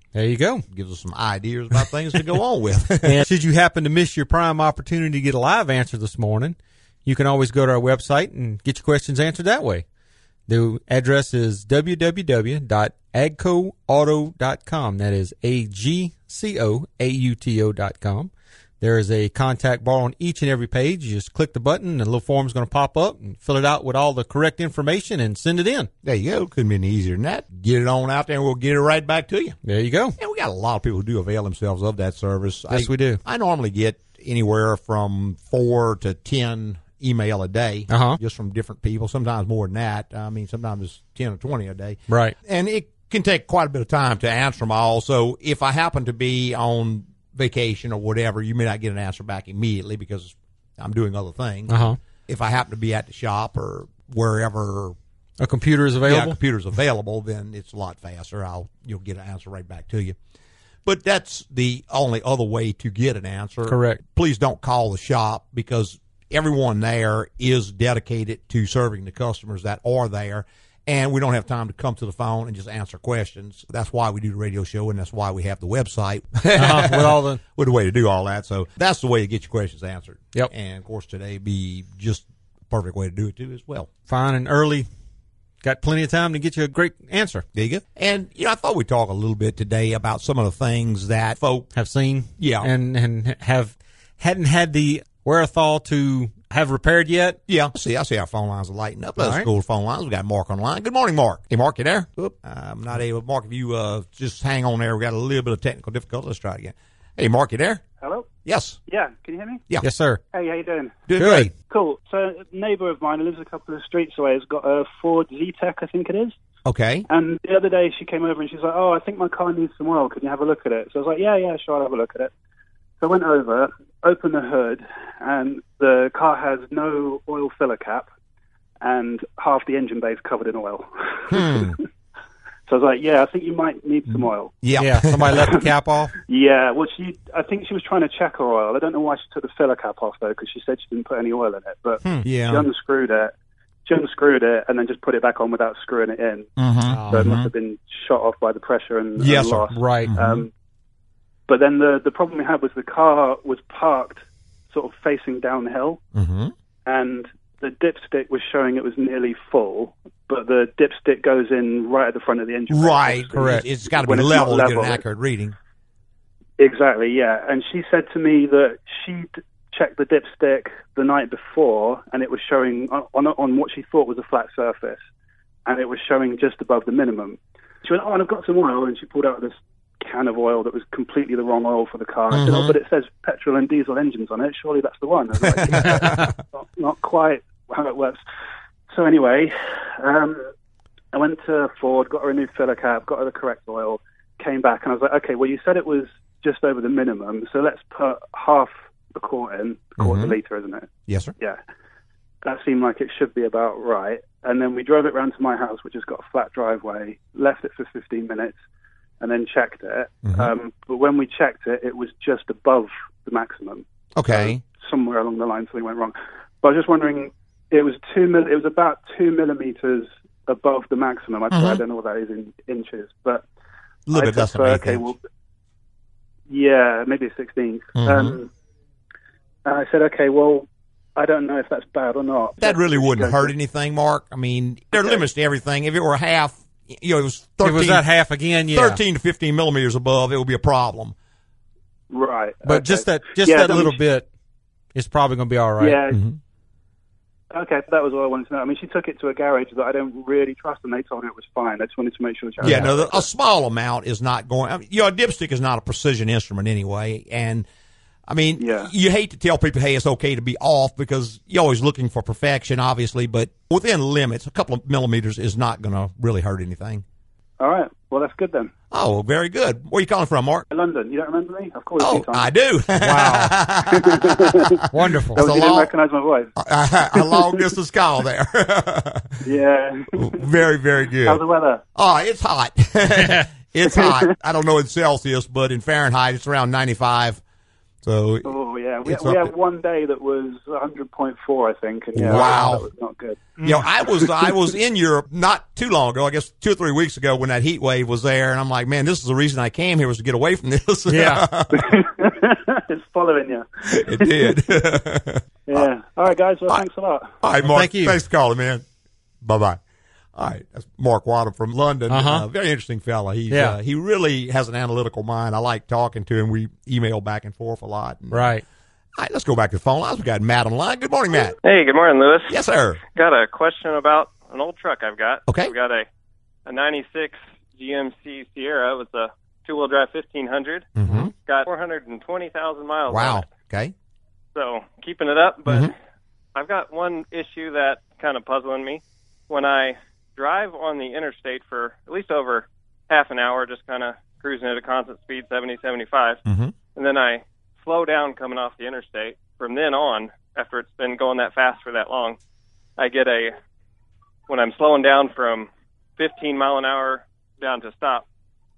There you go. Gives us some ideas about things to go on with. And should you happen to miss your prime opportunity to get a live answer this morning, you can always go to our website and get your questions answered that way. The address is www.agcoauto.com. That is A G C O A U T O dot com. There is a contact bar on each and every page. You just click the button, and a little form's going to pop up, and fill it out with all the correct information and send it in. there you go. Couldn't be any easier than that. Get it on out there and we'll get it right back to you. There you go. And we got a lot of people who do avail themselves of that service. Yes, I, we do. I normally get anywhere from four to ten email a day, Uh-huh. just from different people. Sometimes more than that. I mean, sometimes it's ten or twenty a day. Right. And it can take quite a bit of time to answer them all. So if I happen to be on vacation or whatever, you may not get an answer back immediately because I'm doing other things. Uh huh. If I happen to be at the shop or wherever A computer is yeah, available. computer's available, then it's a lot faster. I'll you'll get an answer right back to you. But that's the only other way to get an answer. Correct. Please don't call the shop because everyone there is dedicated to serving the customers that are there. And we don't have time to come to the phone and just answer questions. That's why we do the radio show, and that's why we have the website Uh-huh. With all the with a way to do all that. So that's the way to get your questions answered. Yep. And of course, today be just a perfect way to do it too as well. fine and early. Got plenty of time to get you a great answer. There you go. And you know, I thought we'd talk a little bit today about some of the things that folk. Have seen, Yeah. and and have hadn't had the wherewithal to have repaired yet. Yeah, I see, I see our phone lines are lighting up. All Let's right. go to phone lines. We got Mark on the line. Good morning, Mark. Hey, Mark, you there? Oop, I'm not able. Mark, if you uh, just hang on there, we got a little bit of technical difficulty. Let's try it again. Hey, Mark, you there? Hello. Yes. Yeah, can you hear me? Yes, sir. Hey, how you doing? Good. Doing great. Cool. So, a neighbour of mine who lives a couple of streets away has got a Ford Z-Tech, I think it is. Okay. And the other day she came over and she's like, "Oh, I think my car needs some oil. Can you have a look at it?" So I was like, "Yeah, yeah, sure, I'll have a look at it." So I went over, opened the hood, and the car has no oil filler cap, and half the engine bay's covered in oil. so I was like, "Yeah, I think you might need some oil." Yeah. Yeah, somebody left the cap off. Yeah, well, she, I think she was trying to check her oil. I don't know why she took the filler cap off though, because she said she didn't put any oil in it. But she Hmm. yeah. unscrewed it, she unscrewed it, and then just put it back on without screwing it in. Mhm. So it Um, must have been shot off by the pressure and, Mm-hmm. Yes, and sir. lost. right. Um, but then the the problem we had was the car was parked sort of facing downhill, Mhm. and the dipstick was showing it was nearly full, but the dipstick goes in right at the front of the engine. bay, Right. obviously. Correct. It's got to be When it's not level to get an level. accurate reading. Exactly, yeah. And she said to me that she'd checked the dipstick the night before, and it was showing on, on, on what she thought was a flat surface, and it was showing just above the minimum. She went, "Oh, and I've got some oil," and she pulled out this can of oil that was completely the wrong oil for the car. I said, "Oh, but it says petrol and diesel engines on it. Surely that's the one." I was like, "Yeah, not, not quite how it works. So anyway, um, I went to Ford, got her a new filler cap, got her the correct oil, came back, and I was like, okay, well, you said it was just over the minimum, so let's put half the quart in. The quart's a litre, isn't it? Yes, sir. Yeah. That seemed like it should be about right. And then we drove it round to my house, which has got a flat driveway, left it for 15 minutes, and then checked it. Mm-hmm. Um, but when we checked it, it was just above the maximum Okay. somewhere along the line something went wrong. But I was just wondering, it was two mil- it was about two millimeters above the maximum. I, I don't know what that is in inches, but A little I bit less than prefer- an eighth okay, inch. well, yeah, maybe 16th. Mm-hmm. Um, and I said, okay, well, I don't know if that's bad or not. That really wouldn't Okay. hurt anything, Mark. I mean, there are limits to everything. If it were half, you know, it was If 13, it was that half again, yeah. 13 to 15 millimeters above, it would be a problem. Right. But okay. just that, just Yeah, that I mean, little she- bit is probably going to be all right. Yeah. Mhm. Okay, that was all I wanted to know. I mean, she took it to a garage that I don't really trust, and they told her it was fine. I just wanted to make sure. Yeah, no, the, a small amount is not going. I mean, you know, a dipstick is not a precision instrument anyway, and I mean, Yeah. you hate to tell people, hey, it's okay to be off because you're always looking for perfection, obviously, but within limits, a couple of millimeters is not going to really hurt anything. All right. Well, that's good then. Oh, well, very good. Where are you calling from, Mark? London. You don't remember me? I've called you a Oh, few I times. do. Wow. Wonderful. That was- a Uh, you didn't long- recognize my voice. a long distance call there. Yeah. very, very good. How's the weather? Oh, it's hot. it's hot. I don't know in Celsius, but in Fahrenheit, it's around 95. So, Oh yeah, we, It's we up- had one day that was 100.4, I think. And yeah, Wow. that was not good. you know, I was I was in Europe not too long ago, I guess two or three weeks ago, when that heat wave was there, and I'm like, man, this is the reason I came here was to get away from this. Yeah. it's following you. it did. Yeah. All right, guys. Well, thanks a lot. All right, Mark. thank you. Thanks for calling, man. Bye bye. All right, that's Mark Wadham from London. Uh-huh. Uh, very interesting fella. He's, Yeah. uh, he really has an analytical mind. I like talking to him. We email back and forth a lot. And- right. All right, let's go back to the phone lines. We got Matt on the line. Good morning, Matt. Hey, good morning, Lewis. Yes, sir. Got a question about an old truck I've got. Okay. I've got a, a 96 GMC Sierra with a two wheel drive 1500. Mm-hmm. Got 420,000 miles. on Oh, Wow. Mm-hmm. it. Okay. So keeping it up, but I've got one issue that's kind of puzzling me. When I drive on the interstate for at least over half an hour, just kind of cruising at a constant speed, 70, 75, Mhm. and then I slow down coming off the interstate, from then on, after it's been going that fast for that long, I get a, when I'm slowing down from 15 mile an hour down to stop,